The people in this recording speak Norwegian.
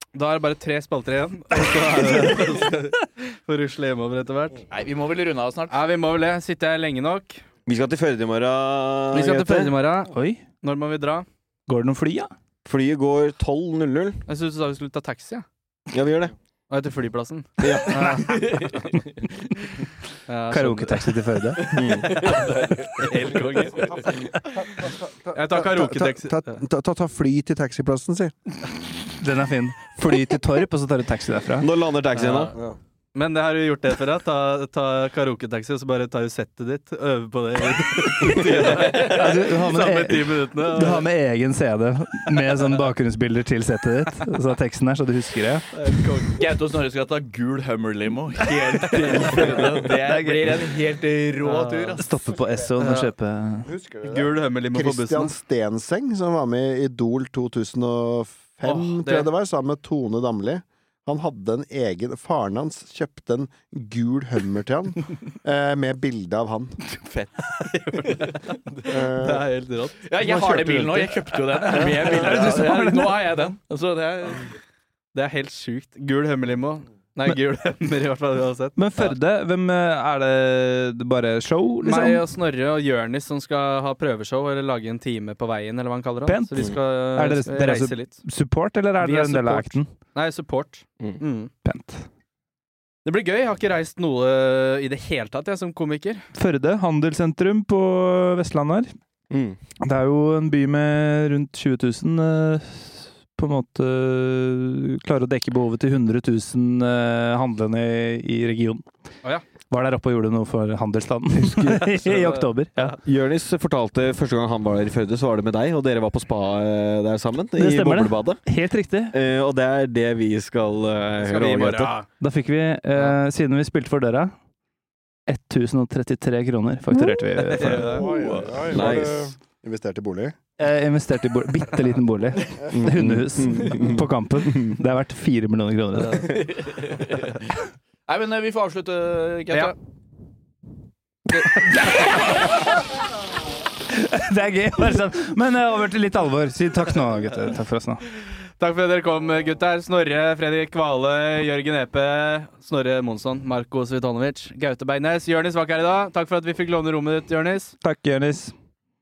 Da er det bare tre spalter igjen. Og så er det Får rusle hjemover etter hvert. Nei, vi må vel runde av snart. Ja, vi må vel det. Sitter jeg lenge nok? Vi skal til Førde i morgen. Vi skal til Gaute. Førde i morgen. Når må vi dra? Går det noen fly, da? Flyet går 12.00. Jeg syntes du sa vi skulle ta taxi. Ja. Ja, vi gjør det. Og jeg til flyplassen. sånn. Ja. Ja, sånn. Karaoketaxi til Førde. Helt konge. Jeg tar karaoketaxi. Ta, ta, ta, ta, ta fly til taxiplassen, si. Den er fin. Fly til Torp, og så tar du taxi derfra. Når lander taxien, da? Ja. Men det har du gjort det før, ja. Ta, ta karaoketaxi, og så bare tar du settet ditt. Øver på det. Ja, du- du har med- e- Samme ti minuttene. Du har med egen CD med sånn bakgrunnsbilder til settet ditt. Og så er teksten her, så du husker det. Gaute og Snorre skal ta gul Hummer-limo helt til Førde. Det blir en helt rå tur. ass. Stoppe på Esso og Ja. kjøpe Gul hømmelimo på Christian bussen. Stenseng, som var med i Idol 2005, Åh, det- tror jeg det var, sammen med Tone Damli. Han hadde en egen Faren hans kjøpte en gul hummer til han, eh, med bilde av han. Eh, Fett. Det er helt rått. Ja, jeg har det i bilen nå. Jeg kjøpte jo den. Jeg er med i bilen. Så jeg- Nå har jeg den. Altså, det er Det er helt sjukt. Gul hømmelimo. Nei, gul hømmer, i hvert fall uansett. Men Førde, hvem eh, er det- det bare show, liksom? Meg og Snorre og Jørnis som skal ha prøveshow eller lage en time på veien, eller hva han kaller det. Pent. Så vi skal er dere, skal dere er reise litt. su support, eller er Vi er dere en del av support. acten? Nei, support. Mm. Pent. Det blir gøy. Jeg har ikke reist noe i det hele tatt, jeg, som komiker. Førde handelssentrum på Vestlandet her. Mm. Det er jo en by med rundt 20 000 eh, på en måte eh, klarer å dekke behovet til 100 000 eh, handlende i- i regionen. Å ja. Var der oppe og gjorde noe for handelsstanden i oktober. Ja. Jørnis fortalte første gang han var der i Førde, så var det med deg, og dere var på spa eh, der sammen. Det I stemmer det. boblebadet. Helt riktig. Eh, og det er det vi skal eh, Skal høre vi i om, morgen. Gaute. Da fikk vi, eh, siden vi spilte for døra, 1033 kroner fakturerte vi for det. Nice. Investert i bolig. Jeg investerte i en bitte liten bolig. Hundehus på Kampen. Det er verdt fire millioner kroner. Nei, men eh, vi får avslutte, Gaute. Det er gøy. Bare sånn. Men eh, over til litt alvor. Si takk nå, gutter. Takk for oss nå. Takk for at dere kom, gutter. Snorre, Fredrik Kvale, Jørgen Epe, Snorre Monsson, Marko Svitanovic, Gaute Beines. Jørnis var ikke her i dag. Takk for at vi fikk låne rommet ditt, Jørnis. Takk, Jonis.